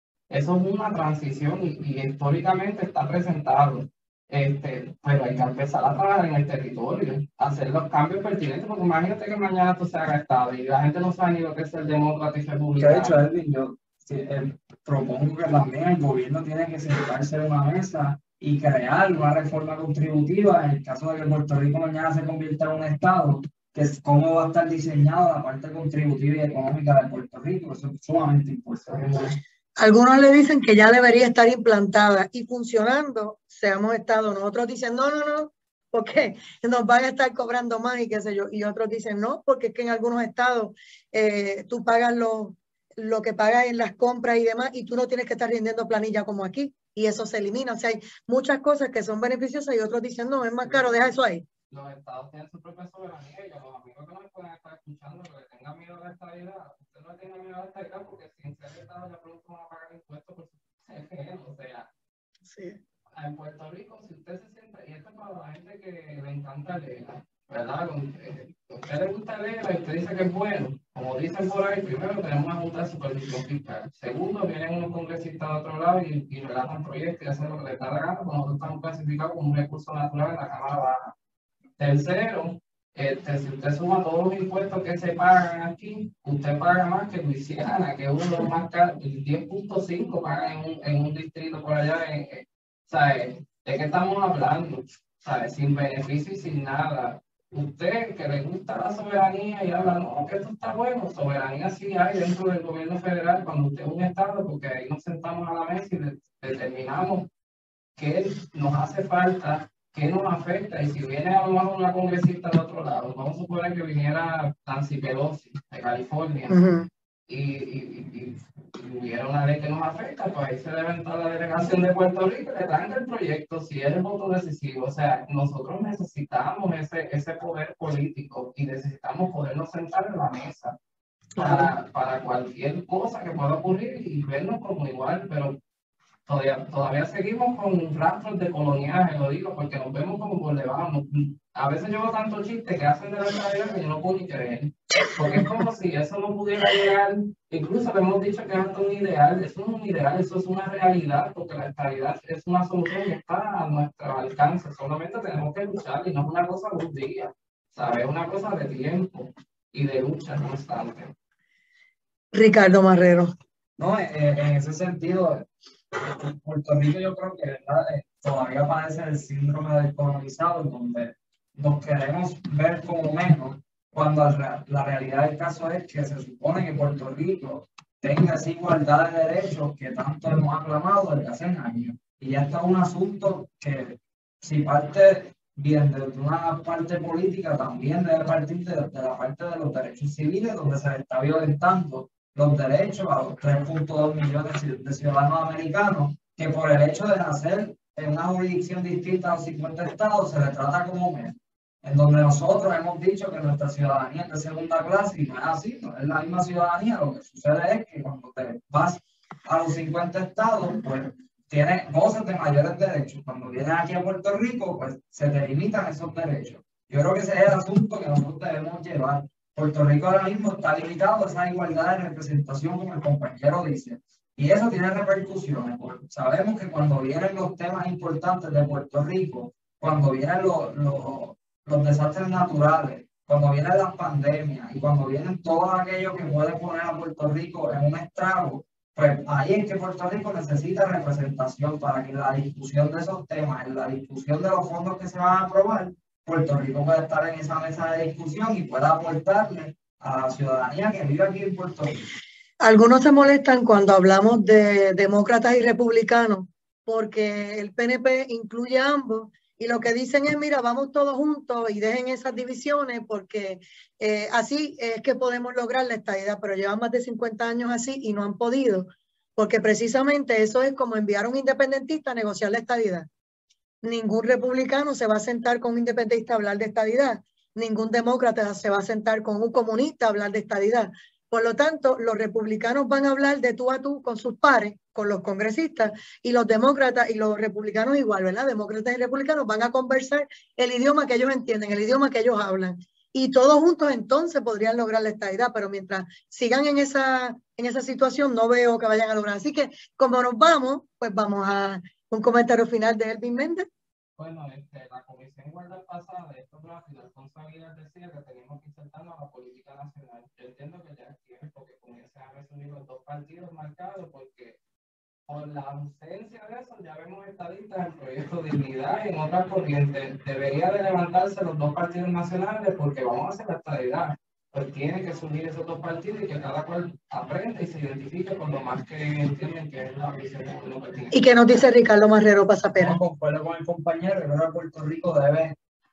Eso es una transición y, históricamente está presentado. Este, pero hay que empezar a trabajar en el territorio, hacer los cambios pertinentes, porque imagínate que mañana tú se haga Estado y la gente no sabe ni lo que es el demócrata y republicano. De hecho, Edwin, yo eh, propongo que también el gobierno tiene que sentarse en una mesa y crear una reforma contributiva en el caso de que Puerto Rico mañana se convierta en un Estado, que es cómo va a estar diseñada la parte contributiva y económica de Puerto Rico. Eso es sumamente importante. Algunos le dicen que ya debería estar implantada y funcionando, seamos Estado. Nosotros dicen, no, no, no, porque nos van a estar cobrando más y qué sé yo. Y otros dicen, no, porque es que en algunos estados eh, tú pagas lo, lo que pagas en las compras y demás y tú no tienes que estar rindiendo planilla como aquí. Y eso se elimina. O sea, hay muchas cosas que son beneficiosas y otros dicen, no, es más caro, deja eso ahí. Los estados tienen su propia soberanía y a los amigos que no pueden estar escuchando que tengan miedo a la estabilidad, usted no tiene miedo a la estabilidad porque sin ser estado ya pronto van a pagar impuestos por su o sea, sí. en Puerto Rico, si usted se siente, y esto es para la gente que le encanta leer, ¿verdad? A usted le gusta leer y usted dice que es bueno. Como dicen por ahí, primero tenemos una junta de supervisión fiscal. Segundo, vienen unos congresistas de otro lado y, y relatan proyectos y hacen lo que les da la gana, como nosotros estamos clasificados como un recurso natural en la Cámara Baja. Tercero, este, si usted suma todos los impuestos que se pagan aquí, usted paga más que Luisiana, que es uno de los más caros, 10.5 paga en un, en un distrito por allá. En, ¿sabe? ¿De qué estamos hablando? ¿Sabe? Sin beneficio y sin nada. Usted que le gusta la soberanía y habla, no, que esto está bueno, soberanía sí hay dentro del gobierno federal cuando usted es un Estado, porque ahí nos sentamos a la mesa y determinamos qué nos hace falta ¿qué nos afecta? Y si viene a lo mejor una congresista de otro lado, vamos a suponer que viniera Nancy Pelosi de California y, y, hubiera una ley que nos afecta, pues ahí se entrar la delegación de Puerto Rico, le traen el proyecto, si es el voto decisivo. O sea, nosotros necesitamos ese, ese poder político y necesitamos podernos sentar en la mesa. Para, para cualquier cosa que pueda ocurrir y vernos como igual, pero Todavía, todavía seguimos con rastros de coloniaje, lo digo, porque nos vemos como por debajo. A veces yo veo tanto chiste que hacen de la realidad que yo no puedo ni creer. Porque es como si eso no pudiera llegar. Incluso le hemos dicho que es hasta un ideal. Eso no es un ideal, eso es una realidad, porque la estabilidad es una solución que está a nuestro alcance. Solamente tenemos que luchar y no es una cosa de un día, ¿sabes? Es una cosa de tiempo y de lucha constante. Ricardo Marrero. No, eh, eh, en ese sentido, Puerto Rico yo creo que eh, todavía padece el síndrome del colonizado, donde nos queremos ver como menos, cuando la realidad del caso es que se supone que Puerto Rico tenga esa igualdad de derechos que tanto hemos aclamado desde hace años. Y esto es un asunto que si parte bien de una parte política, también debe partir de, de la parte de los derechos civiles, donde se está violentando los derechos a los 3.2 millones de ciudadanos americanos que por el hecho de nacer en una jurisdicción distinta a los 50 estados se le trata como menos. En donde nosotros hemos dicho que nuestra ciudadanía es de segunda clase y no es así, no es la misma ciudadanía. Lo que sucede es que cuando te vas a los 50 estados, pues tienes, gozas de mayores derechos. Cuando vienes aquí a Puerto Rico, pues se te limitan esos derechos. Yo creo que ese es el asunto que nosotros debemos llevar. Puerto Rico ahora mismo está limitado a esa igualdad de representación, como el compañero dice. Y eso tiene repercusiones. Sabemos que cuando vienen los temas importantes de Puerto Rico, cuando vienen los, los, los desastres naturales, cuando vienen las pandemias y cuando vienen todo aquello que puede poner a Puerto Rico en un estrago, pues ahí es que Puerto Rico necesita representación para que la discusión de esos temas, en la discusión de los fondos que se van a aprobar, Puerto Rico puede estar en esa mesa de discusión y pueda aportarle a la ciudadanía que vive aquí en Puerto Rico. Algunos se molestan cuando hablamos de demócratas y republicanos porque el PNP incluye a ambos y lo que dicen es, mira, vamos todos juntos y dejen esas divisiones porque eh, así es que podemos lograr la estabilidad, pero llevan más de 50 años así y no han podido, porque precisamente eso es como enviar a un independentista a negociar la estabilidad. Ningún republicano se va a sentar con un independentista a hablar de estadidad. Ningún demócrata se va a sentar con un comunista a hablar de estadidad. Por lo tanto, los republicanos van a hablar de tú a tú con sus pares, con los congresistas, y los demócratas y los republicanos igual, ¿verdad? Demócratas y republicanos van a conversar el idioma que ellos entienden, el idioma que ellos hablan. Y todos juntos entonces podrían lograr la estadidad, pero mientras sigan en esa, en esa situación, no veo que vayan a lograr. Así que, como nos vamos, pues vamos a un comentario final de Elvin Méndez. Bueno, este, la Comisión Igualdad pasada, esto y Alfonso Aguilar decía que teníamos que insertarnos a la política nacional. Yo entiendo que ya es tiempo que comiencen a resumir los dos partidos marcados porque por la ausencia de eso ya vemos estadistas en Proyecto Dignidad y en otras corrientes. Debería de levantarse los dos partidos nacionales porque vamos a hacer la estadidad pues tiene que subir esos dos partidos y que cada cual aprenda y se identifique con lo más que entienden que es la visión que ¿Y qué nos dice Ricardo Marrero Pasapera? No, concuerdo con el compañero, que Puerto Rico debe